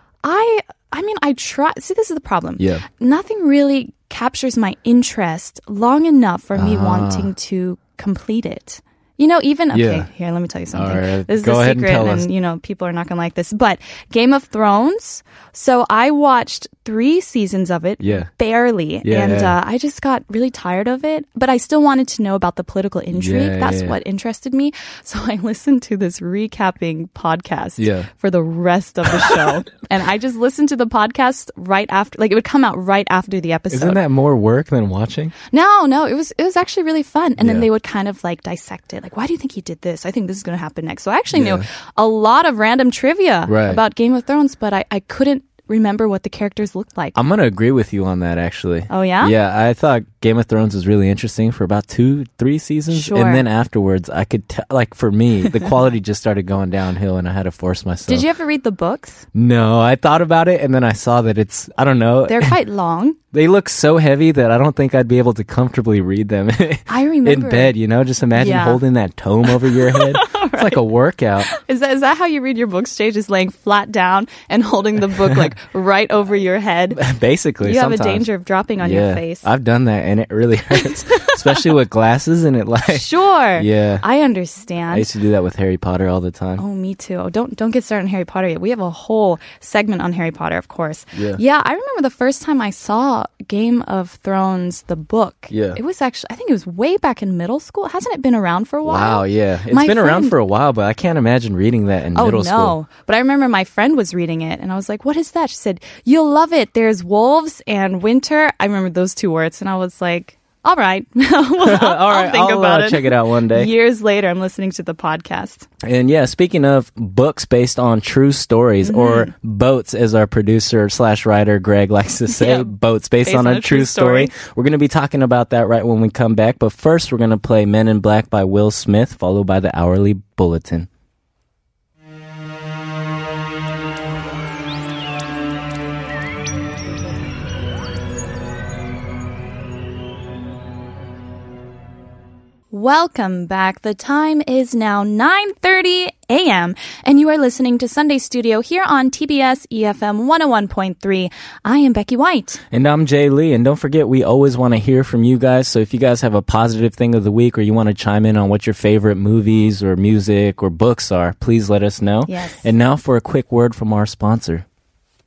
I. I mean, I try. See, this is the problem. Yeah. nothing really captures my interest long enough for Ah. me wanting to complete it. You know, even okay. Yeah. Here, let me tell you something. All right, This is go a ahead and secret, tell and us. you know, people are not gonna like this. But Game of Thrones. So I watched three seasons of it. Yeah. barely. Yeah, and yeah. Uh, I just got really tired of it. But I still wanted to know about the political intrigue. Yeah, That's yeah. what interested me. So I listened to this recapping podcast Yeah. for the rest of the show. and I just listened to the podcast right after, like it would come out right after the episode. Isn't that more work than watching? no, no, it was, it was actually really fun. And then Yeah. they would kind of like dissect it. Like, why do you think he did this? I think this is going to happen next. So I actually knew a lot of random trivia Right. about Game of Thrones, but I, I couldn't remember what the characters looked like. I'm gonna agree with you on that actually. Oh, yeah? Yeah, I thought Game of Thrones was really interesting for about two, three seasons, Sure. and then afterwards, I could tell. Like for me, the quality just started going downhill, and I had to force myself. Did you ever read the books? No, I thought about it, and then I saw that it's I don't know. They're quite long. they look so heavy that I don't think I'd be able to comfortably read them. I remember. in bed, you know. Just imagine Yeah. holding that tome over your head. It's like a workout. Is that is that how you read your books, Jay? Just laying flat down and holding the book like right over your head. Basically, You have a sometimes. danger of dropping on your face. I've done that, and it really hurts, especially with glasses, and it like. sure. Yeah. I I understand. used to do that with Harry Potter all the time. Oh, me too. Oh, Don't don't get started on Harry Potter yet. We have a whole segment on Harry Potter, of course. Yeah. I remember the first time I saw Game of Thrones, the book. Yeah. It was actually I think it was way back in middle school. Hasn't it been around for a while? Wow, yeah. it's My been around friend- for a while, but I can't imagine reading that in Oh middle no! school. But I remember my friend was reading it, and I was like, "What is that?" She said, "You'll love it. There's wolves and winter." I remember those two words, and I was like, "All right, Well, I'll, All I'll right, think I'll, about uh, it." check it out one day. Years later, I'm listening to the podcast. And yeah, speaking of books based on true stories or Mm-hmm. boats, as our producer slash writer Greg likes to say, Yeah, boats based, on, a true story. We're going to be talking about that right when we come back. But first, we're going to play Men in Black by Will Smith, followed by the hourly bulletin. Welcome back. The time is now 9:30 a.m. and you are listening to Sunday Studio here on TBS EFM 101.3. I am Becky White. And I'm Jay Lee. And don't forget, we always want to hear from you guys. So if you guys have a positive thing of the week or you want to chime in on what your favorite movies or music or books are, please let us know. Yes. And now for a quick word from our sponsor.